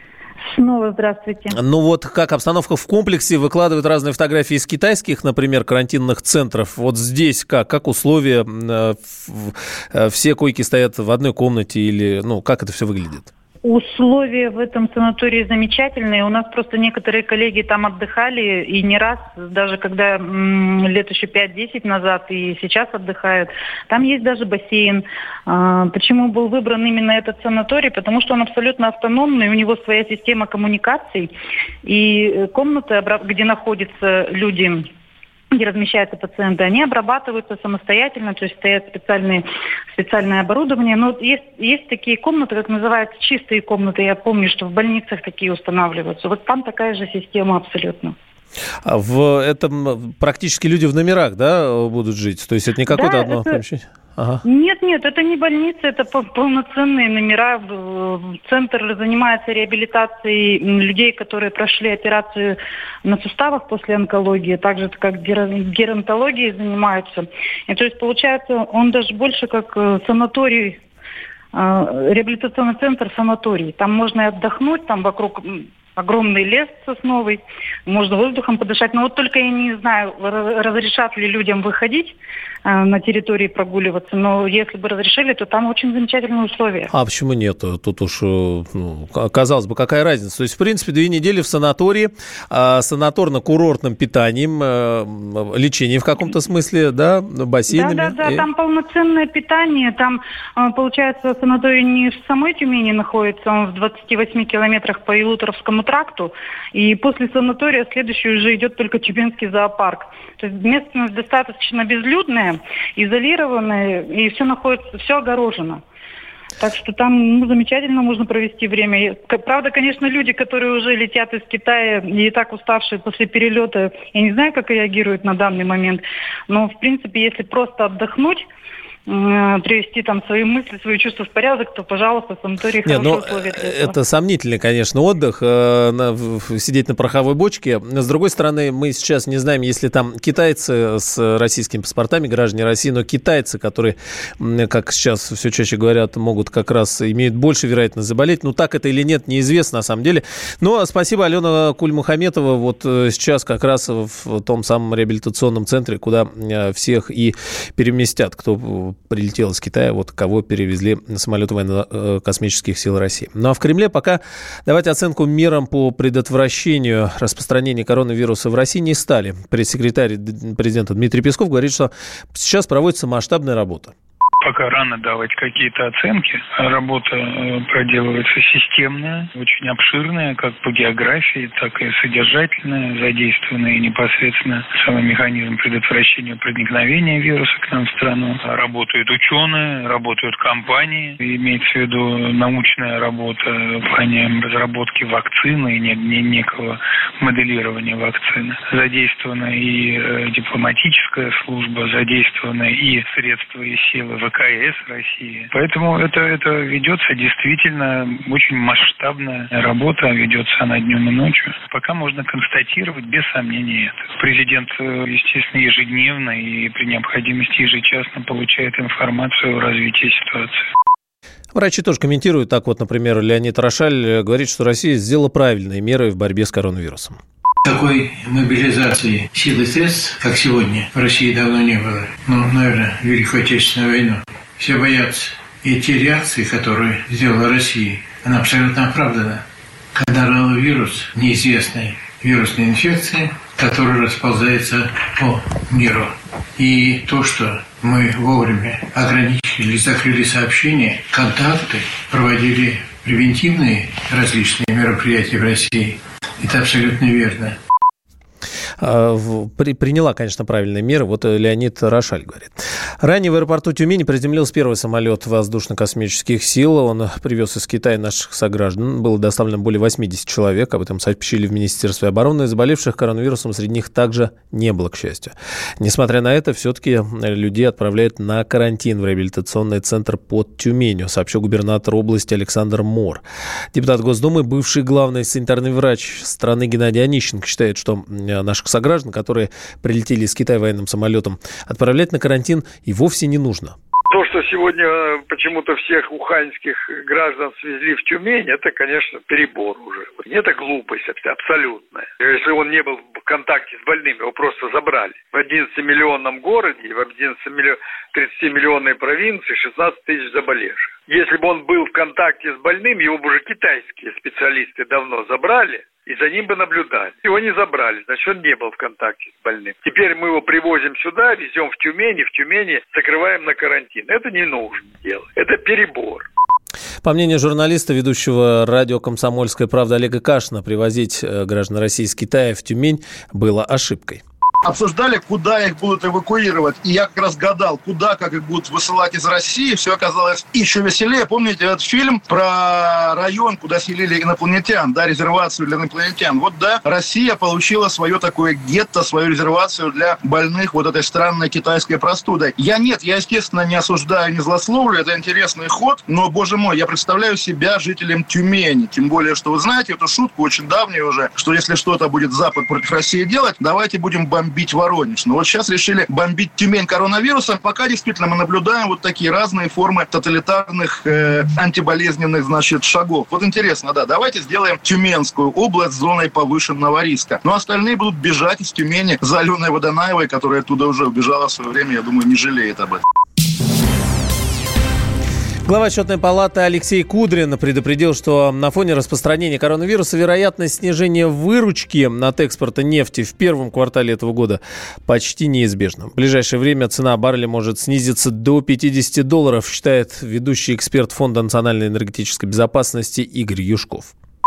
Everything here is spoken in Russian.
Снова здравствуйте. Ну вот как обстановка в комплексе, выкладывают разные фотографии из китайских, например, карантинных центров. Вот здесь как? Как условия? Э, э, все койки стоят в одной комнате или, ну, как это все выглядит? Условия в этом санатории замечательные. У нас просто некоторые коллеги там отдыхали, и не раз, даже когда м, лет еще 5-10 назад, и сейчас отдыхают. Там есть даже бассейн. А, почему был выбран именно этот санаторий? Потому что он абсолютно автономный, у него своя система коммуникаций, и комнаты, где находятся люди, где размещаются пациенты, они обрабатываются самостоятельно, то есть стоят специальные, специальное оборудование. Но есть, есть такие комнаты, как называются чистые комнаты. Я помню, что в больницах такие устанавливаются. Вот там такая же система абсолютно. А в этом практически люди в номерах, да, будут жить? То есть это не какое-то да, одно это... помещение? Ага. Нет, нет, это не больница, это полноценные номера. Центр занимается реабилитацией людей, которые прошли операцию на суставах после онкологии, так же как геронтологией занимаются. И то есть получается, он даже больше как э, санаторий э, реабилитационный центр санаторий. Там можно и отдохнуть, там вокруг огромный лес сосновый, можно воздухом подышать. Но вот только я не знаю, разрешат ли людям выходить на территории прогуливаться. Но если бы разрешили, то там очень замечательные условия. А почему нет? Тут уж, э, ну, казалось бы, какая разница? То есть, в принципе, две недели в санатории, а, санаторно-курортным питанием, э, лечение в каком-то смысле, да, бассейнами? Да, да, да, там полноценное питание. Там, получается, санаторий не в самой Тюмени находится, он в 28 километрах по Илуторовскому тракту, и после санатория следующий уже идет только Чебинский зоопарк. То есть местность достаточно безлюдная, изолированная, и все находится, все огорожено. Так что там ну, замечательно можно провести время. Правда, конечно, люди, которые уже летят из Китая и так уставшие после перелета, я не знаю, как реагируют на данный момент, но, в принципе, если просто отдохнуть, привести там свои мысли, свои чувства в порядок, то, пожалуйста, санаторий Нет, ну, условия для этого. Это сомнительный, конечно, отдых, э, сидеть на пороховой бочке. С другой стороны, мы сейчас не знаем, если там китайцы с российскими паспортами, граждане России, но китайцы, которые, как сейчас все чаще говорят, могут как раз, имеют больше вероятность заболеть. Ну, так это или нет, неизвестно на самом деле. Но спасибо, Алена Кульмухаметова, вот э, сейчас как раз в том самом реабилитационном центре, куда э, всех и переместят, кто прилетел из Китая, вот кого перевезли на самолет военно-космических сил России. Ну а в Кремле пока давать оценку мерам по предотвращению распространения коронавируса в России не стали. Пресс-секретарь президента Дмитрий Песков говорит, что сейчас проводится масштабная работа. По пока рано давать какие-то оценки. Работа э, проделывается системная, очень обширная, как по географии, так и содержательная, задействованная непосредственно самый механизм предотвращения проникновения вируса к нам в страну. Работают ученые, работают компании, имеется в виду научная работа в плане разработки вакцины и не, не, некого моделирования вакцины. Задействована и э, дипломатическая служба, задействованы и средства и силы ВКС России. Поэтому это, это ведется действительно очень масштабная работа, ведется она днем и ночью. Пока можно констатировать без сомнения это. Президент, э, естественно, ежедневно и при необходимости ежечасно получает информацию о развитии ситуации. Врачи тоже комментируют. Так вот, например, Леонид Рошаль говорит, что Россия сделала правильные меры в борьбе с коронавирусом. Такой мобилизации сил и средств, как сегодня, в России давно не было. Ну, наверное, Великую Отечественную войну. Все боятся. И те реакции, которые сделала Россия, она абсолютно оправдана. Когда вирус неизвестной вирусной инфекции, который расползается по миру. И то, что мы вовремя ограничили, закрыли сообщения, контакты, проводили превентивные различные мероприятия в России – это абсолютно верно. А, при, приняла, конечно, правильные меры. Вот э, Леонид Рошаль говорит. Ранее в аэропорту Тюмени приземлился первый самолет воздушно-космических сил. Он привез из Китая наших сограждан. Было доставлено более 80 человек. Об этом сообщили в Министерстве обороны. Заболевших коронавирусом среди них также не было, к счастью. Несмотря на это, все-таки людей отправляют на карантин в реабилитационный центр под Тюменью, сообщил губернатор области Александр Мор. Депутат Госдумы, бывший главный санитарный врач страны Геннадий Онищенко считает, что наших сограждан, которые прилетели из Китая военным самолетом, отправлять на карантин и вовсе не нужно. То, что сегодня э, почему-то всех уханьских граждан свезли в Тюмень, это, конечно, перебор уже. Это глупость абсолютная. Если он не был в контакте с больными, его просто забрали. В 11-миллионном городе, в 11 миллион, 30-миллионной провинции 16 тысяч заболевших. Если бы он был в контакте с больным, его бы уже китайские специалисты давно забрали, и за ним бы наблюдали. Его не забрали, значит, он не был в контакте с больным. Теперь мы его привозим сюда, везем в Тюмень, и в Тюмени закрываем на карантин. Это не нужно делать. Это перебор. По мнению журналиста, ведущего радио «Комсомольская правда» Олега Кашина, привозить э, граждан России из Китая в Тюмень было ошибкой обсуждали, куда их будут эвакуировать. И я как раз гадал, куда, как их будут высылать из России. Все оказалось еще веселее. Помните этот фильм про район, куда селили инопланетян, да, резервацию для инопланетян? Вот да, Россия получила свое такое гетто, свою резервацию для больных вот этой странной китайской простудой. Я нет, я, естественно, не осуждаю, не злословлю, это интересный ход, но, боже мой, я представляю себя жителем Тюмени. Тем более, что вы знаете эту шутку очень давнюю уже, что если что-то будет Запад против России делать, давайте будем бомбить бомбить Воронеж. Но вот сейчас решили бомбить Тюмень коронавирусом. Пока действительно мы наблюдаем вот такие разные формы тоталитарных э, антиболезненных, значит, шагов. Вот интересно, да, давайте сделаем Тюменскую область зоной повышенного риска. Но остальные будут бежать из Тюмени за Аленой Водонаевой, которая оттуда уже убежала в свое время, я думаю, не жалеет об этом. Глава отчетной палаты Алексей Кудрин предупредил, что на фоне распространения коронавируса вероятность снижения выручки от экспорта нефти в первом квартале этого года почти неизбежна. В ближайшее время цена барреля может снизиться до 50 долларов, считает ведущий эксперт Фонда национальной энергетической безопасности Игорь Юшков.